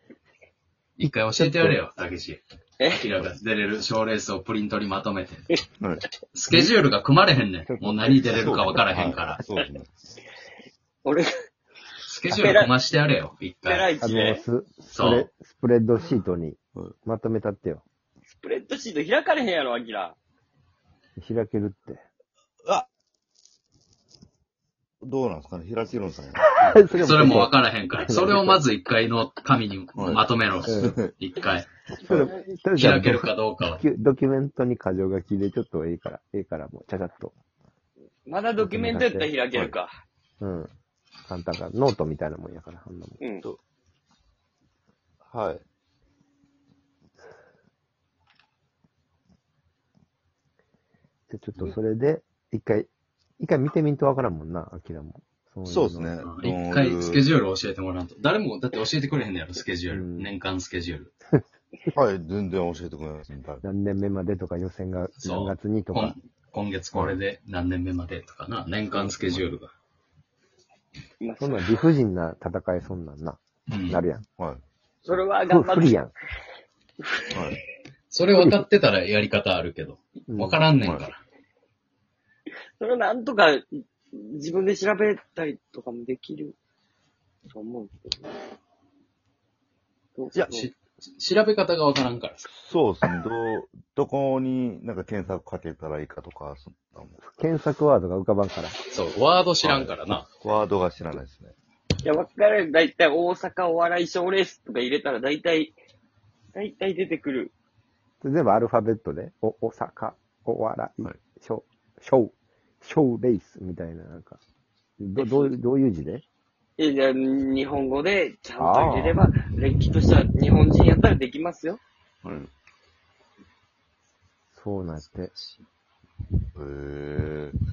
一回教えてやれよ、たけし。えアキラが出れる賞レースをプリントにまとめて。はいスケジュールが組まれへんねん。もう何出れるか分からへんから。そうですね。俺、スケジュール組ましてやれよ、一ペラ回。イあチの、で、ススそプレう。スプレッドシートにうんまとめたってよ。スプレッドシート開かれへんやろ、アキラ。開けるって。どうなんですかね、平木郎さんや。それも分かからへんから。それをまず一回の紙にまとめろ う。一回。それ、とりあえ開ずけるかどうかは。ドキュドキュメントに箇条書きでちょっとええから、ええからもう、ちゃちゃっと。まだドキュメントやったら開けるか。うん。簡単か。ノートみたいなもんやから、あんなもん。うん。はい。で、ちょっとそれで、一回、一回見てみんとわからんもんな、アキラも。そいのそうですね。一回スケジジュール教えてもらうと。誰も、だって教えてくれへんねやろ、スケジューうル。ん年間スケジュール。ュール。はい、全然教えてくれないです。はい何年目までとか予選がそ何う月にとか今。今月これで何年目までとかな。年間スケジュールが。今そんなん理不尽な戦いそんなんな。うんなるやん。はそれは不頑張不利って。やん。い。はい。それ分かってたらやり方あるけど。うん分からんねんから。それをなんとか自分で調べたりとかもできると思うけど。どういやどうしし調べ方がわからんからさ。そうですね。どう、どこになんか検索かけたらいいかとか、そんなもん検索ワードが浮かばんから。そう、ワード知らんからな。ワードが知らないですね。いや、わかる。だいたい大阪お笑い賞レースとか入れたら、だいたい、だいたい出てくる。全部アルファベットで、お、大阪、お笑いはい、ショー、ショー、ショーレースみたいな、なんか。ど、どういう、どういう字でえ、じゃあ日本語でちゃんと入れれば、歴史としては日本人やったらできますよ。うん。そうなんやって。へえ。